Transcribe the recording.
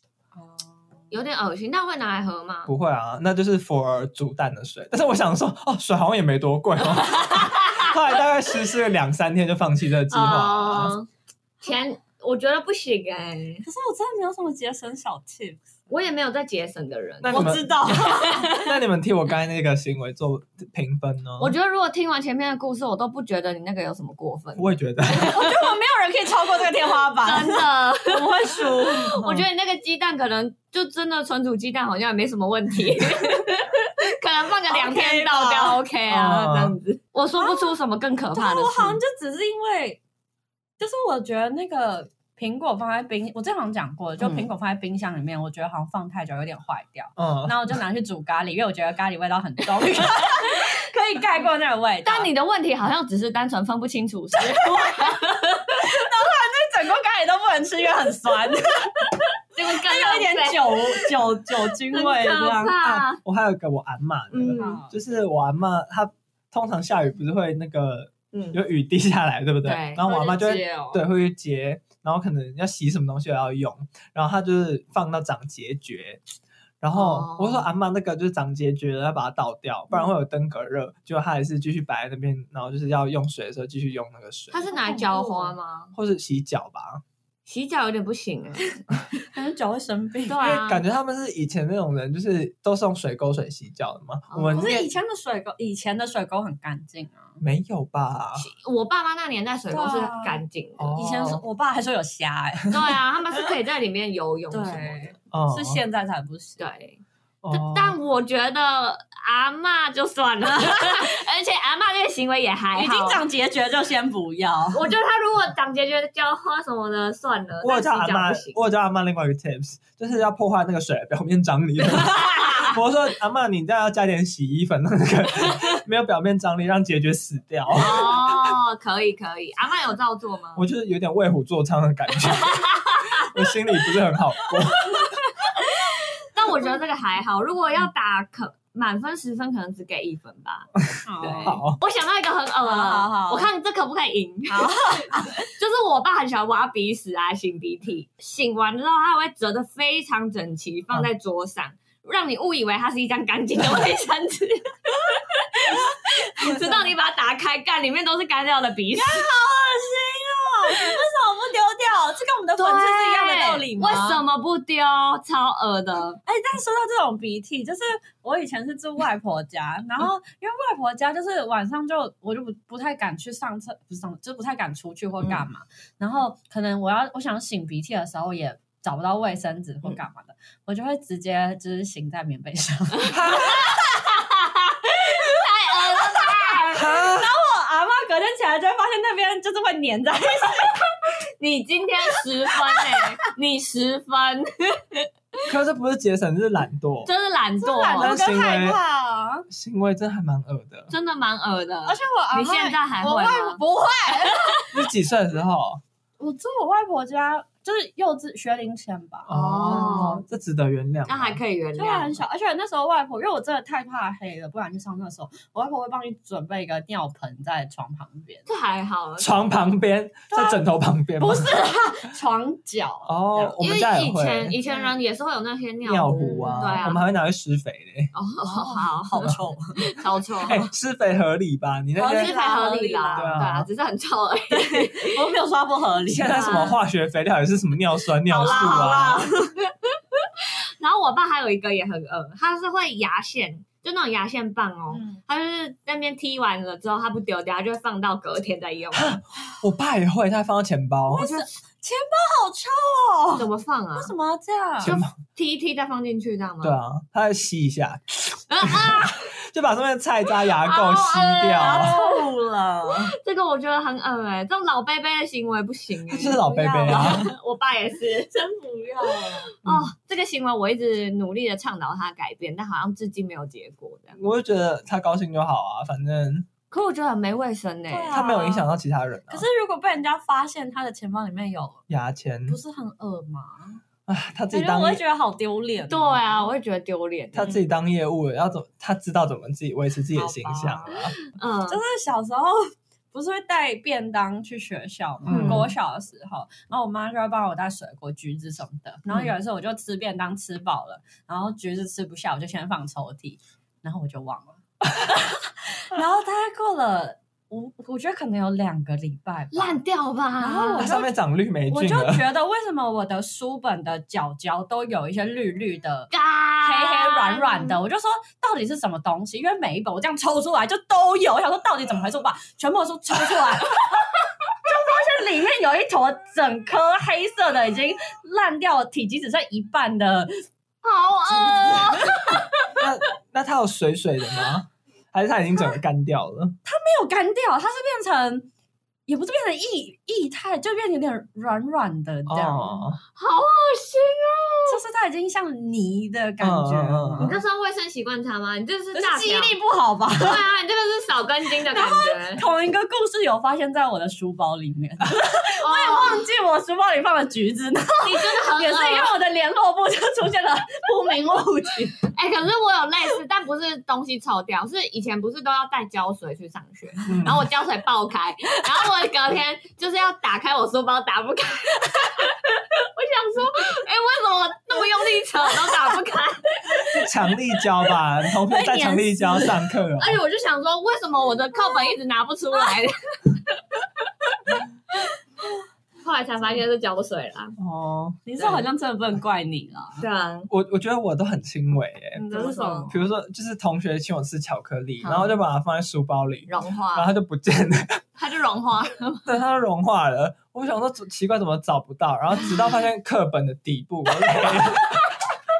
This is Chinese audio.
有点恶心，那会拿来喝吗？不会啊，那就是 for 煮蛋的水。但是我想说，哦，水好像也没多贵 哦。后来大概实施了两三天就放弃这个计划了。哦 钱我觉得不行哎、可是我真的没有什么节省小 tips，我也没有在节省的人。那你嗯我们知道，那你们替我刚才那个行为做评分呢？我觉得如果听完前面的故事，我都不觉得你那个有什么过分。我也 觉得，没有人可以超过这个天花板真， 的，我们会输。我觉得你那个鸡蛋可能就真的纯煮鸡蛋好像也没什么问 题，可能放个两天到掉 OK 哦啊，嗯这样子。我说不出什么更可怕啊的我好像事。就只是因为，就是我觉得那个苹果放在冰，我之前好像讲过，嗯就苹果放在冰箱里面，我觉得好像放太久有点坏掉，哦嗯，然后我就拿去煮咖喱，因为我觉得咖喱味道很 重，可以盖过那个味道。但你的问题好像只是单纯分不清楚食 物，整锅咖喱都不能吃，因为很 酸，有这个更浪一点费酒酒酒精很味这可样。啊怕。我还有一个我阿嬷的，嗯就是我阿嬷她通常下雨不是会那个嗯，有雨滴下来，对不对？对然后我阿嬷就会接哦对，会去结，然后可能要洗什么东西也要用，然后他就是放到长结节，然后哦我就说阿嬷那个就是长结节了，要把它倒掉，不然会有登革热。结果他还是继续摆在那边，然后就是要用水的时候继续用那个水它，是拿来浇花吗？或是洗脚吧，洗脚有点不行哎。感觉脚会生病。对因为啊，感觉他们是以前那种人，就是都是用水沟水洗脚的嘛。我们哦可是念以前的水沟，以前的水沟很干净啊。没有吧？我爸妈那年代水沟是对啊干净 的，哦以前是我爸还说有虾、欸，对啊，他们是可以在里面游泳什么的。哦是现在才不行。对，哦但我觉得阿嬷就算了， 而且阿嬷这个行为也还好。已经，长结节就先不要。我觉得他如果长结节浇花什么的算了，我有但洗叫阿脚妈不行，。我有叫阿妈另外一个 tips，就是要破坏那个水表面张 力。我说阿妈，你这样要加点洗衣粉，让那个 没有表面张力，让结局死掉。哦，可以可以，阿嬷有照做吗？我就是有点为虎作伥的感 觉，我心里不是很好过。但我觉得这个还好，如果要嗯打可满分十分，可能只给一分吧。对好，我想到一个很恶的，好好好我看这可不可以赢？好 就是我爸很喜欢挖鼻屎啊、擤鼻涕，擤完之后他会折得非常整齐，放在桌上。让你误以为它是一张干净的卫生纸，直到你把它打开，干里面都是干掉的鼻屎，恶心哦！为什么不丢掉？这跟我们的粉刺是一样的道理吗？为什？么不丢？超恶的， 哎，但说到这种鼻涕，就是我以前是住外婆家，然后因为外婆家就是晚上就我就不不太敢去上厕，不是上，就是不太敢出去或干嘛。然后可能我要我想擤鼻涕的时候也。找不到卫生纸或干嘛的，我就会直接就是擤在棉被 上。太恶了吧！我阿妈隔天起来就会发现那边就是会粘 在你今天十分哎、 你十分，可是这不是节省，这是懒惰，真是懒惰，哦懒惰得跟跟害害怕。啊行为真的还蛮恶的。真的蛮恶的。而且我阿你嬷现在还我会外吗？不会，你几岁的时哦候？我住我外婆家，就是幼稚学龄前吧，哦，这值得原谅吗。那还可以原就还很谅。小。而且那时候外婆，因为我真的太怕黑了，不然去上厕所，我外婆会帮你准备一个尿盆在床旁边，这还好，啊床旁边，啊在枕头旁边吗不是啦， 床角。哦，我因们为家也以前会以前人也是会有那些尿尿壶啊，对啊我们还会拿去施肥嘞。哦，好好臭， 超臭，哎、施肥合理吧？你那合其些实才合理啦，对对啊啊，只是很臭而已。 我没有说它不合理。现在什么化学肥料也是什么尿酸、尿素好啦啊好，然后我爸还有一个也很恶，他是会牙线就那种牙线棒哦，嗯，它就是那边踢完了之后，它不丢掉，它就会放到隔天再用。我爸也会，他会放到钱包，钱包好臭哦，怎么放啊为？什么要这样？钱包踢一踢再放进去，这样吗？对啊，他会吸一下，啊 啊！就把上面的菜渣、牙啊垢吸掉。臭了， 这个我觉得很恶哎、这种老贝贝的行为不行哎、他 就是老贝贝啊， 我爸也是真不要了。哦，这个行为我一直努力的倡导他改变，但好像至今没有结果这样。我就觉得他高兴就好啊，反正可我觉得很没卫生哎、对啊他没有影响到其他人 啊可。是如果被人家发现他的钱包里面有，牙签不是很恶吗？啊，他自感己觉当我会觉得好丢脸哦。对啊，我会觉得丢脸。他自己当业务了，要怎么他知道怎么自己维持自己的形象啊？嗯就是小时候不是会带便当去学校嘛，嗯国小的时候，然后我妈就会帮我带水果、橘子什么的。然嗯后有一次我就吃便当吃饱了，然后橘子吃不下，我就先放抽屉，然后我就忘了。 然后大概过了，我我觉得可能有两个礼拜吧，烂掉吧。然后他我上面长绿霉我菌就了，觉得为什么我的书本的角角都有一些绿绿的。啊黑黑软软的，我就说到底是什么东西？因为每一本我这样抽出来就都有，我想说到底怎么回事？我把全部的书抽出 来，就发现里面有一坨整颗黑色的已经烂掉，体积只剩一半的，好恶。那 那它有水水的吗？还是它已经整个干掉了？没有干掉，它是变成。也不是变成液液态，就变成有点软软的这样，哦，就是它已经像泥的感觉了。嗯嗯嗯嗯你这算卫生习惯差吗？你这是可大哦是记忆条。力不好吧？对啊，你这个是少根筋的感觉。 同一个故事有发现在我的书包里 面，我也忘，忘记 我书包里放了橘子，然后哦你真的很恶也是因为我的联络簿就出现了不明物体。哎、可是我有类似，但不是东西抽掉，是以前不是都要带胶水去上 学，嗯然后我胶水爆开，然后我隔天就是要打开我书包，打 不开。我想说，哎、为什么我那么用力扯都打不开？强力胶吧，你同学带强力胶上课哦。而且我就想说，为什么我的课本一直拿不出来？后来才发现是胶水啦。哦， 你这好像真的不能怪你了，对啊，我我觉得我都很轻微诶、你这是什么？比如说，就是同学请我吃巧克力，好然后就把它放在书包里，融然后化，它就不见 了，它就融化。对，它就融化了。我想说怎奇怪，怎么找不到？然后直到发现课本的 底部，我就